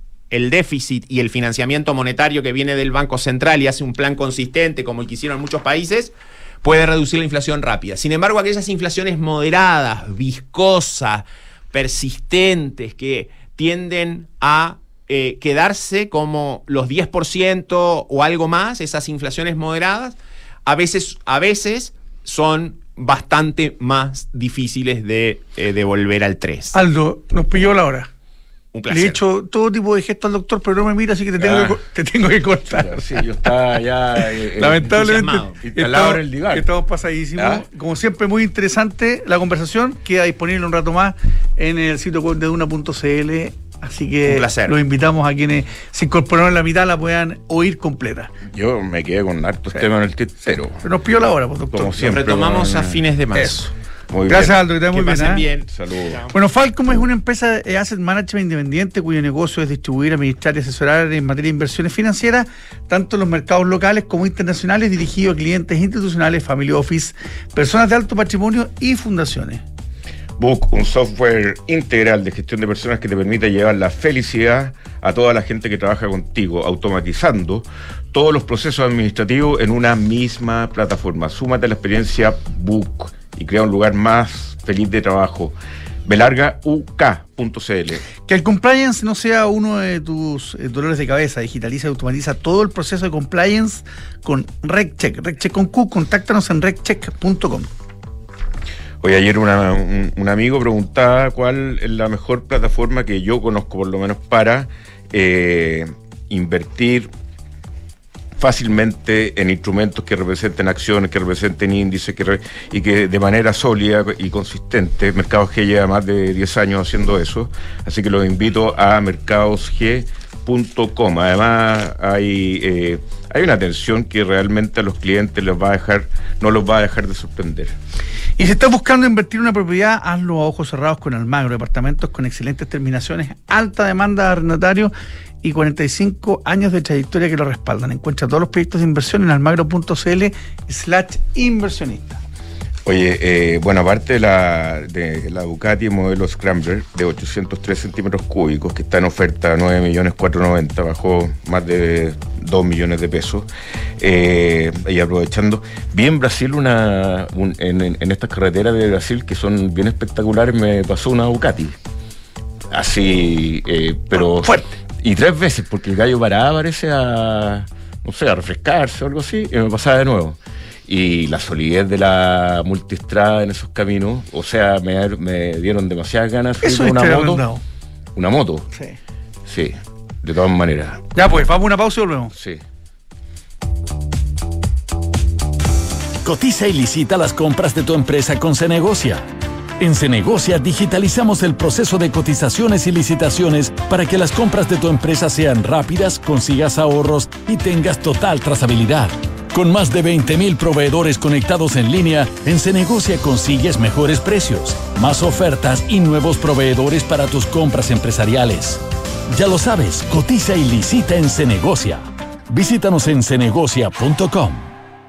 el déficit y el financiamiento monetario que viene del Banco Central y hace un plan consistente como el que hicieron muchos países, puede reducir la inflación rápida. Sin embargo, aquellas inflaciones moderadas, viscosas, persistentes, que tienden a eh, quedarse como los 10% o algo más, esas inflaciones moderadas, a veces, a veces son bastante más difíciles de eh, devolver al 3. Aldo, nos pilló la hora. Un placer. Le he hecho todo tipo de gestos al doctor, pero no me mira, así que te tengo, que, te tengo que cortar. Sí, yo estaba ya. Eh, Lamentablemente, estamos, el estamos pasadísimos. ¿Ah? Como siempre, muy interesante la conversación. Queda disponible un rato más en el sitio web de Duna.cl. Así que los invitamos a quienes se incorporaron en la mitad la puedan oír completa. Yo me quedé con hartos temas en el tintero. Pero nos pidió la hora, pues, doctor. Como siempre. Retomamos a fines de marzo. Gracias, Aldo, que te muy bien. ¿eh? bien. Saludos. Bueno, Falcom es una empresa de asset management independiente cuyo negocio es distribuir, administrar y asesorar en materia de inversiones financieras, tanto en los mercados locales como internacionales, dirigido a clientes institucionales, family office, personas de alto patrimonio y fundaciones. Book, un software integral de gestión de personas que te permite llevar la felicidad a toda la gente que trabaja contigo, automatizando todos los procesos administrativos en una misma plataforma. Súmate a la experiencia Book y crea un lugar más feliz de trabajo. belargauk.cl. Que el compliance no sea uno de tus eh, dolores de cabeza. Digitaliza y automatiza todo el proceso de compliance con RecCheck. RecCheck con Q. Contáctanos en reccheck.com. Hoy ayer un, amigo preguntaba cuál es la mejor plataforma que yo conozco por lo menos para eh, invertir fácilmente en instrumentos que representen acciones, que representen índices que y que de manera sólida y consistente, Mercados G lleva más de 10 años haciendo eso, así que los invito a mercadosg.com. Además hay, eh, hay una atención que realmente a los clientes les va a dejar, no los va a dejar de sorprender. Y si estás buscando invertir en una propiedad, hazlo a ojos cerrados con Almagro, departamentos con excelentes terminaciones, alta demanda de arrendatarios y 45 años de trayectoria que lo respaldan. Encuentra todos los proyectos de inversión en almagro.cl slash inversionista. Oye, eh, bueno, aparte de la, de la Ducati modelo Scrambler de 803 centímetros cúbicos, que está en oferta a 9 millones 490, bajó más de 2 millones de pesos, eh, y aprovechando, vi en Brasil una, en, en, estas carreteras de Brasil que son bien espectaculares, me pasó una Ducati. Así, eh, pero... Fuerte y tres veces, porque el gallo paraba, parece a, no sé, a refrescarse o algo así, y me pasaba de nuevo. Y la solidez de la multistrada en esos caminos, o sea, me, me dieron demasiadas ganas de una moto. Una moto. Sí. Sí, de todas maneras. Ya pues, vamos a una pausa y volvemos. Sí. Cotiza y licita las compras de tu empresa con Cenegocia. En Cenegocia digitalizamos el proceso de cotizaciones y licitaciones para que las compras de tu empresa sean rápidas, consigas ahorros y tengas total trazabilidad. Con más de 20.000 proveedores conectados en línea, en Cenegocia consigues mejores precios, más ofertas y nuevos proveedores para tus compras empresariales. Ya lo sabes, cotiza y licita en Cenegocia. Visítanos en cenegocia.com.